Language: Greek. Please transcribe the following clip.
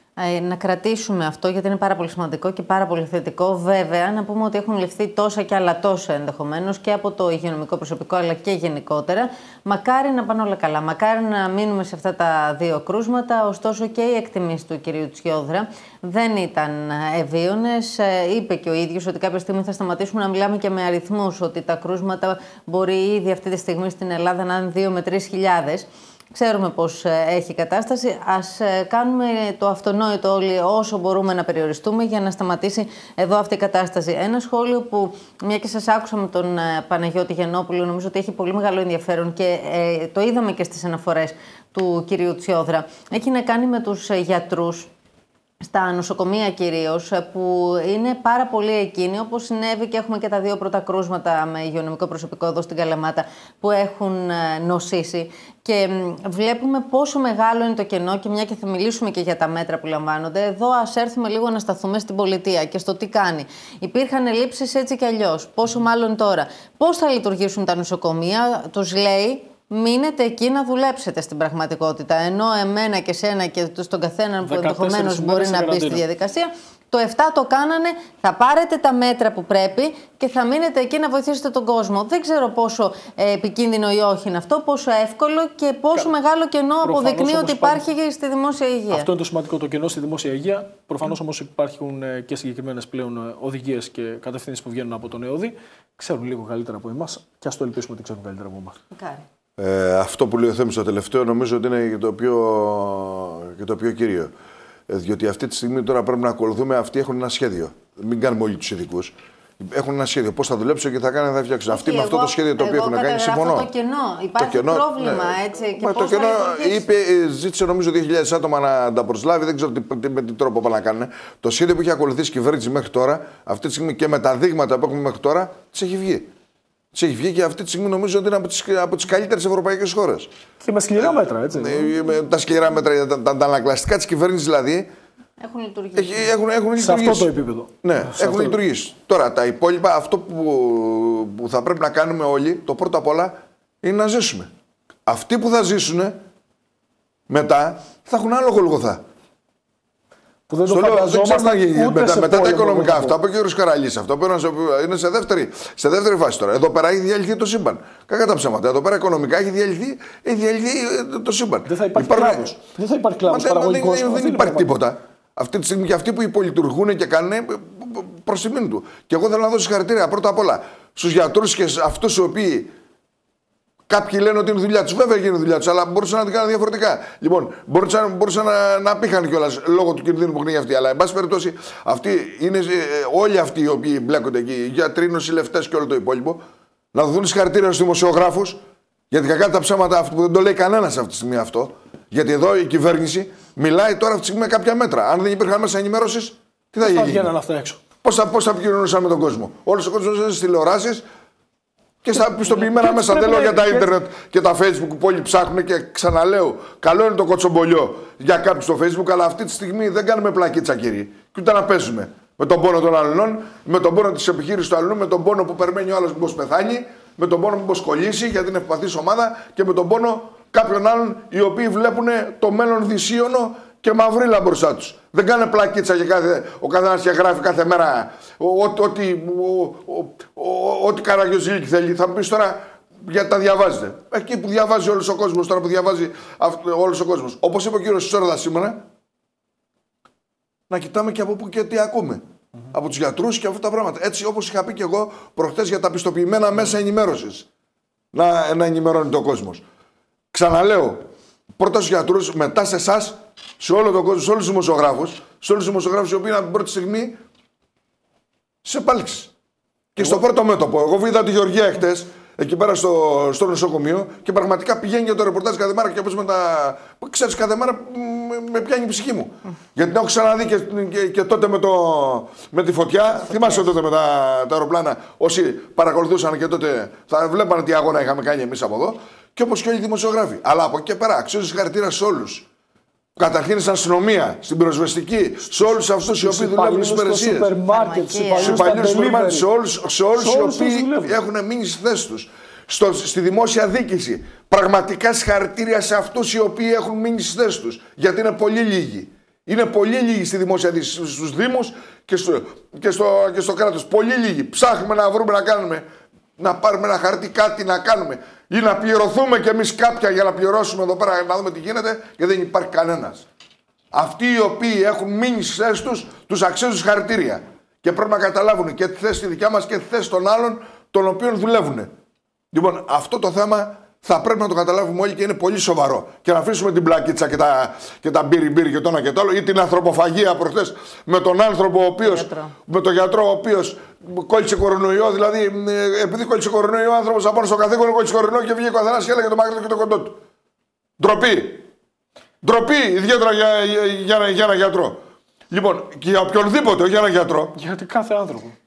Ε, να κρατήσουμε αυτό γιατί είναι πάρα πολύ σημαντικό και πάρα πολύ θετικό. Βέβαια, να πούμε ότι έχουν ληφθεί τόσα και άλλα τόσα ενδεχομένως και από το υγειονομικό προσωπικό αλλά και γενικότερα. Μακάρι να πάνε όλα καλά. Μακάρι να μείνουμε σε αυτά τα δύο κρούσματα. Ωστόσο και οι εκτιμήσεις του κυρίου Τσιόδρα δεν ήταν ευίωνε. Ε, είπε και ο ίδιος ότι κάποια στιγμή θα σταματήσουμε να μιλάμε και με αριθμούς. Ότι τα κρούσματα μπορεί ήδη αυτή τη στιγμή στην Ελλάδα να είναι 2 με 3 χιλιάδες. Ξέρουμε πώς ε, έχει η κατάσταση. Ας ε, κάνουμε το αυτονόητο όλοι όσο μπορούμε να περιοριστούμε για να σταματήσει εδώ αυτή η κατάσταση. Ένα σχόλιο που, μια και σας άκουσα με τον ε, Παναγιώτη Γεννόπουλο, νομίζω ότι έχει πολύ μεγάλο ενδιαφέρον και το είδαμε και στις αναφορές του κυρίου Τσιόδρα. Έχει να κάνει με τους γιατρούς στα νοσοκομεία κυρίως, που είναι πάρα πολύ εκείνοι, όπως συνέβη και έχουμε και τα δύο πρώτα κρούσματα με υγειονομικό προσωπικό εδώ στην Καλαμάτα, που έχουν ε, νοσήσει. Και βλέπουμε πόσο μεγάλο είναι το κενό και μια και θα μιλήσουμε και για τα μέτρα που λαμβάνονται. Εδώ ας έρθουμε λίγο να σταθούμε στην πολιτεία και στο τι κάνει. Υπήρχαν ελλείψεις έτσι κι αλλιώς. Πόσο μάλλον τώρα. Πώς θα λειτουργήσουν τα νοσοκομεία, τους λέει μείνετε εκεί να δουλέψετε στην πραγματικότητα. Ενώ εμένα και σένα και στον καθέναν που ενδεχομένως μπορεί να μπει στη διαδικασία, το 7 το κάνανε, θα πάρετε τα μέτρα που πρέπει και θα μείνετε εκεί να βοηθήσετε τον κόσμο. Δεν ξέρω πόσο ε, επικίνδυνο ή όχι είναι αυτό, πόσο εύκολο και πόσο μεγάλο κενό αποδεικνύει ότι υπάρχει υπάρχει στη δημόσια υγεία. Αυτό είναι το σημαντικό, το κενό στη δημόσια υγεία. Προφανώς όμως υπάρχουν ε, και συγκεκριμένες πλέον ε, οδηγίες και κατευθύνσεις που βγαίνουν από τον ΕΟΔΗ. Ξέρουν λίγο καλύτερα από εμάς και ας το ελπίσουμε ότι ξέρουν καλύτερα από εμάς. Ε, αυτό που λέει ο Θέμης στο τελευταίο νομίζω ότι είναι και το πιο, και το πιο κύριο. Ε, διότι αυτή τη στιγμή τώρα πρέπει να ακολουθούμε, αυτοί έχουν ένα σχέδιο. Μην κάνουμε όλοι τους ειδικούς. Έχουν ένα σχέδιο. Πώς θα δουλέψω και θα κάνω, θα φτιάξω. Αυτοί με αυτό το σχέδιο το οποίο έχουν κάνει, συμφωνώ. Το κενό. Υπάρχει κενό, πρόβλημα ναι. έτσι. Και Μα πώς το θα κενό λειτουργήσει. είπε, ε, ζήτησε νομίζω 2.000 άτομα να τα προσλάβει. Δεν ξέρω τι, τι- με τι τρόπο πάνε να κάνουν. Το σχέδιο που έχει ακολουθήσει η κυβέρνηση μέχρι τώρα, αυτή τη στιγμή και με τα δείγματα που έχουμε μέχρι τώρα, τη έχει βγει. Τη έχει βγει και αυτή τη στιγμή νομίζω ότι είναι από τις από τις καλύτερες ευρωπαϊκές χώρες. Και με σκληρά μέτρα, έτσι. τα σκληρά μέτρα, τα, τα, τα ανακλαστικά της κυβέρνησης δηλαδή, Έχουν λειτουργήσει. έχει- έχουν, έχουν Σε αυτό λειτουργήσει. το επίπεδο. Ναι, Σε έχουν αυτό. λειτουργήσει. Τώρα τα υπόλοιπα, αυτό που, που θα πρέπει να κάνουμε όλοι, το πρώτο απ' όλα είναι να ζήσουμε. Αυτοί που θα ζήσουν μετά θα έχουν άλλο γολγοθά. Που δεν το Στο λέω, δεν ξέρω φανταζόμαστε να γίνει. ούτε Μετά, σε μετά τα πόλεμο, οικονομικά εγώ θα αυτά, πω. από ο κ. Καραλής, αυτό που είναι σε, είναι σε δεύτερη, σε δεύτερη φάση τώρα. Εδώ πέρα έχει διαλυθεί το σύμπαν. Κακά τα ψέματα. Εδώ πέρα οικονομικά έχει διαλυθεί, έχει διαλυθεί ε, το σύμπαν. Δεν θα υπάρχει Υπάρχουν- κλάδος. Δεν θα υπάρχει Μα κλάδος δεν- παραγωγικός. δεν, Αυτό δεν είναι υπάρχει πραγματικό. τίποτα. Αυτή τη στιγμή και αυτοί που υπολειτουργούν και κάνουν ε, προς τιμήν του. Και εγώ θέλω να δώσω συγχαρητήρια πρώτα απ' όλα στους γιατρούς και σε αυτούς οι οποίοι Κάποιοι λένε ότι είναι δουλειά τους. Βέβαια και είναι δουλειά τους, αλλά μπορούσαν να την κάνουν διαφορετικά. Λοιπόν, μπορούσαν, μπορούσαν να, να πήχαν κιόλας λόγω του κινδύνου που έχουν για αυτοί. Αλλά, εν πάση περιπτώσει, αυτοί είναι, ε, όλοι αυτοί οι οποίοι μπλέκονται εκεί, οι γιατροί, οι νοσηλευτέ και όλο το υπόλοιπο, να δοθούν συγχαρητήρια στους δημοσιογράφους. Γιατί κακά τα ψέματα αυτό που δεν το λέει κανένας αυτή τη στιγμή αυτό. Γιατί εδώ η κυβέρνηση μιλάει τώρα αυτή τη στιγμή με κάποια μέτρα. Αν δεν υπήρχαν μέσα ενημέρωση, τι θα Θα γίνει; βγαίναν αυτά έξω; Πώς θα, πώς θα επικοινωνούσαν με τον κόσμο; Όλος ο κόσμος είναι στις τηλεοράσεις και στα πιστοποιημένα Και μέσα. πρέπει Δεν λέω να- για τα και- ίντερνετ και τα facebook που όλοι ψάχνουν και ξαναλέω. Καλό είναι το κοτσομπολιό για κάποιους στο facebook, αλλά αυτή τη στιγμή δεν κάνουμε πλακίτσα κύριε. Και ούτε να παίζουμε. Με τον πόνο των αλλωνών, με τον πόνο της επιχείρησης του αλλού, με τον πόνο που περιμένει ο άλλος μήπως πεθάνει, με τον πόνο μήπως κολλήσει γιατί είναι ευπαθής ομάδα και με τον πόνο κάποιων άλλων οι οποίοι βλέπουν το μέλλον δυσίωνο και μαυρίλα μπροστά τους. Δεν κάνουν πλακίτσα για κάθε, ο καθένας και γράφει κάθε μέρα ο- ό- ό,τι ο- ο- ο- ό,τι καραγιοζήλικη θέλει. Θα μου πεις τώρα γιατί τα διαβάζετε; Εκεί που διαβάζει όλος ο κόσμος, τώρα που διαβάζει όλος ο κόσμος. Όπως είπε ο κύριος Σόρδα σήμερα, να κοιτάμε και από πού και τι ακούμε. Από τους γιατρούς και αυτά τα πράγματα. Έτσι όπως είχα πει και εγώ προχτές για τα πιστοποιημένα μέσα ενημέρωσης. Να, να ενημερώνει ο κόσμος. Ξαναλέω, πρώτα στου γιατρούς, μετά σε εσάς, σε όλο τον κόσμο, σε όλους τους δημοσιογράφους, σε όλους τους δημοσιογράφους οι οποίοι είναι από την πρώτη στιγμή σε επάλξει. Και στο πρώτο μέτωπο. Εγώ είδα τη Γεωργία εχθές, εκεί πέρα στο, στο νοσοκομείο, και πραγματικά πηγαίνει για το ρεπορτάζ κάθε μέρα και όπως με τα. ξέρεις, κάθε μέρα με, με πιάνει η ψυχή μου. Γιατί την έχω ξαναδεί και, και, και τότε με, το, με τη φωτιά. Θυμάσαι τότε με τα, τα αεροπλάνα. Όσοι παρακολουθούσαν και τότε θα βλέπανε τι αγώνα είχαμε κάνει εμείς από εδώ. Και όπως και όλοι οι δημοσιογράφοι. Αλλά από εκεί και πέρα, αξίζει συγχαρητήρια σε όλους. Καταρχήν στην αστυνομία, στην πυροσβεστική, σε όλους αυτούς οι οποίοι δουλεύουν στις υπαλλήλους στο υπηρεσίες. σούπερ μάρκετ, στους Φαρμακεία. Στους υπαλλήλους στα παλιού σούπερ μάρκετ, delivery. σε όλου σε όλους Σε οι όλους όσους οποίοι δουλεύουν. έχουν μείνει στι θέσει τους. Στη δημόσια δίκηση. Πραγματικά συγχαρητήρια σε αυτούς οι οποίοι έχουν μείνει στι θέσει τους. Γιατί είναι πολύ λίγοι. Είναι πολύ λίγοι στη δημόσια δίκηση, στους Δήμους και στο, και στο, και στο κράτος. Πολύ λίγοι. Ψάχνουμε να βρούμε να κάνουμε. Να πάρουμε ένα χαρτί, κάτι να κάνουμε. Ή να πληρωθούμε κι εμείς κάποια για να πληρώσουμε εδώ πέρα να δούμε τι γίνεται και δεν υπάρχει κανένας. Αυτοί οι οποίοι έχουν μείνει στις θέσεις τους, τους αξίζουν συγχαρητήρια. Και πρέπει να καταλάβουν και τη θέση τη δικιά μας και τη θέση των άλλων των οποίων δουλεύουν. Λοιπόν, αυτό το θέμα θα πρέπει να το καταλάβουμε όλοι και είναι πολύ σοβαρό. Και να αφήσουμε την πλακίτσα και τα, και τα μπύρι μπύρι και το ένα και το άλλο ή την ανθρωποφαγία προχθές με τον άνθρωπο ο οποίο. Γιατρό. Με τον γιατρό ο οποίος κόλλησε κορονοϊό. Δηλαδή, ε, επειδή κόλλησε κορονοϊό, ο άνθρωπος απάνω στο καθήκον κόλλησε κορονοϊό και βγήκε ο καθένα και έλεγε το μακρύ και το κοντό του. Ντροπή. Ντροπή, ιδιαίτερα για, για, για, για ένα γιατρό. Λοιπόν, και για οποιονδήποτε, όχι για ένα γιατρό, Γιατί κάθε άνθρωπο.